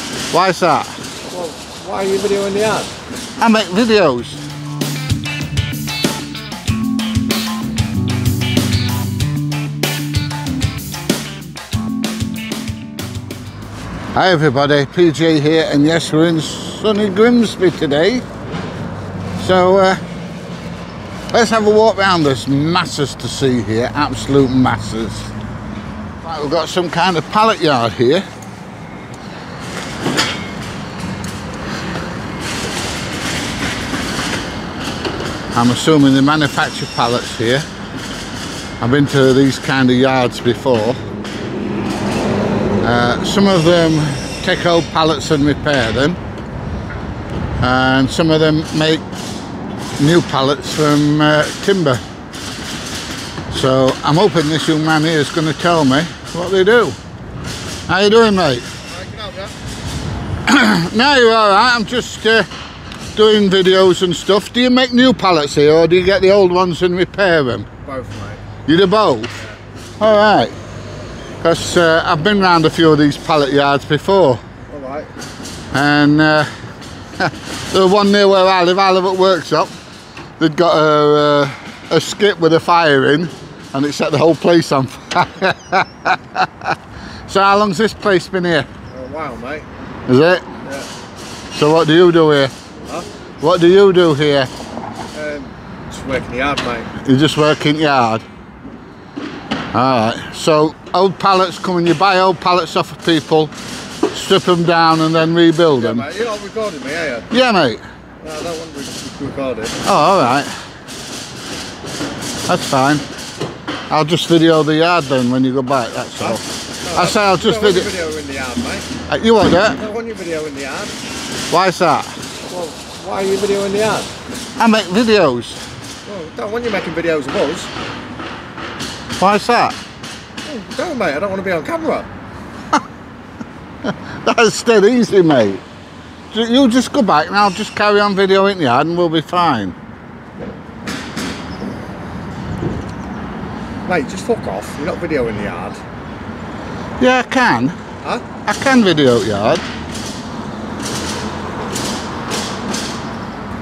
Why is that? Well, why are you videoing the yard? I make videos. Hi everybody, PJ here and yes we're in sunny Grimsby today. So uh, let's have a walk around. There's masses to see here, absolute masses. Right, we've got some kind of pallet yard here. I'm assuming they manufacture pallets here. I've been to these kind of yards before. Uh, some of them take old pallets and repair them. And some of them make new pallets from uh, timber. So I'm hoping this young man here is going to tell me what they do. How you doing, mate? no, you're all right. I'm just uh, doing videos and stuff. Do you make new pallets here, or do you get the old ones and repair them? Both, mate. You do both? All right. Because uh, I've been round a few of these pallet yards before. All right. And uh, the one near where I live, I live at Worksop. They'd got a, uh, a skip with a fire in and it set the whole place on fire. so how long's this place been here? A while, mate. Is it? Yeah. So what do you do here? Huh? What do you do here? Um, just working the yard, mate. You're just work in yard? Alright, so old pallets come and you buy old pallets off of people, strip them down and then rebuild Yeah, them. mate. You're not recording me, are you? Yeah, mate. No, I don't want to be recorded. Oh, alright. That's fine. I'll just video the yard then when you go back, that's all. No, I say I'll just I video- video in the yard, mate. Uh, You want that? don't want your video in the yard. Why is that? Well, why are you videoing the yard? I make videos. Well, don't want you making videos of us. Why is that? Oh, don't, mate. I don't want to be on camera. That's dead easy, mate. You'll just go back and I'll just carry on videoing the yard and we'll be fine. Mate, just fuck off. You're not videoing the yard. Yeah, I can. Huh? I can video the yard.